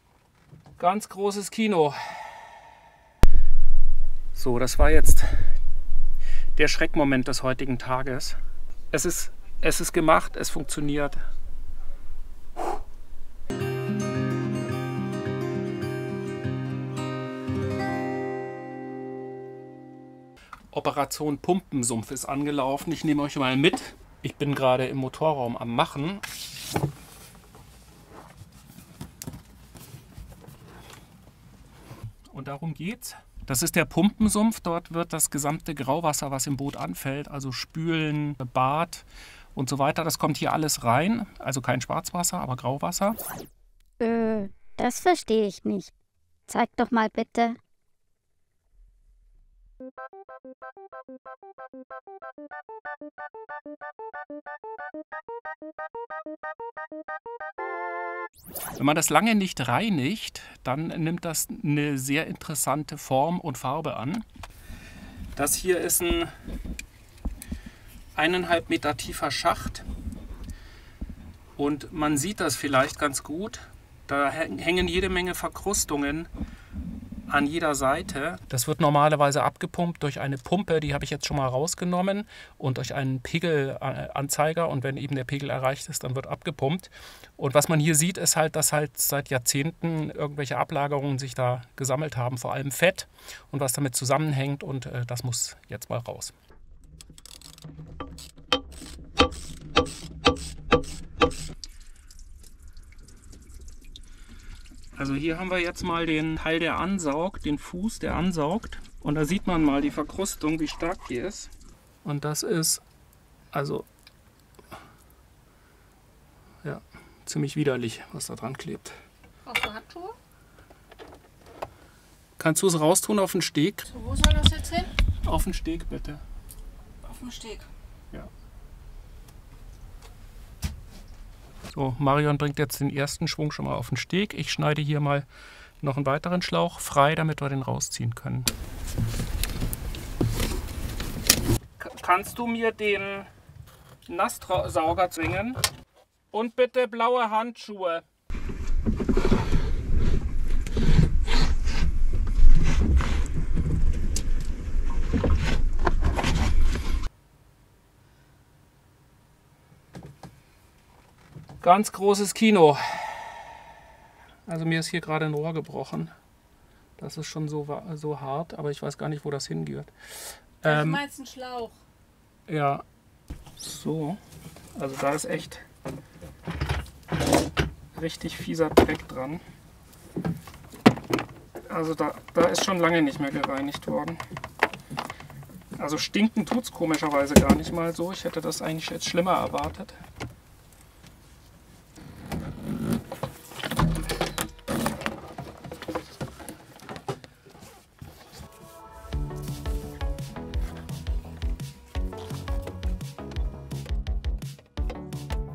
Ganz großes Kino. So, das war jetzt der Schreckmoment des heutigen Tages. Es ist, es ist gemacht, es funktioniert. Operation Pumpensumpf ist angelaufen. Ich nehme euch mal mit. Ich bin gerade im Motorraum am Machen. Und darum geht's. Das ist der Pumpensumpf. Dort wird das gesamte Grauwasser, was im Boot anfällt, also Spülen, Bad und so weiter, das kommt hier alles rein. Also kein Schwarzwasser, aber Grauwasser. Äh, das verstehe ich nicht. Zeig doch mal bitte. Wenn man das lange nicht reinigt, dann nimmt das eine sehr interessante Form und Farbe an. Das hier ist ein eineinhalb Meter tiefer Schacht und man sieht das vielleicht ganz gut. Da hängen jede Menge Verkrustungen an jeder Seite. Das wird normalerweise abgepumpt durch eine Pumpe, die habe ich jetzt schon mal rausgenommen und durch einen Pegelanzeiger und wenn eben der Pegel erreicht ist, dann wird abgepumpt. Und was man hier sieht, ist halt, dass halt seit Jahrzehnten irgendwelche Ablagerungen sich da gesammelt haben, vor allem Fett und was damit zusammenhängt und äh, das muss jetzt mal raus. Also hier haben wir jetzt mal den Teil, der ansaugt, den Fuß, der ansaugt. Und da sieht man mal die Verkrustung, wie stark die ist. Und das ist also ja, ziemlich widerlich, was da dran klebt. Brauchst du Handschuhe? Kannst du es raustun auf den Steg? So, wo soll das jetzt hin? Auf den Steg bitte. Auf dem Steg. Ja. So, Marion bringt jetzt den ersten Schwung schon mal auf den Steg. Ich schneide hier mal noch einen weiteren Schlauch frei, damit wir den rausziehen können. Kannst du mir den Nasssauger zwingen? Und bitte blaue Handschuhe. Ganz großes Kino. Also mir ist hier gerade ein Rohr gebrochen. Das ist schon so, so hart, aber ich weiß gar nicht, wo das hingeht. Ähm, ich meinst einen Schlauch. Ja, so. Also da ist echt richtig fieser Dreck dran. Also da, da ist schon lange nicht mehr gereinigt worden. Also stinken tut es komischerweise gar nicht mal so. Ich hätte das eigentlich jetzt schlimmer erwartet.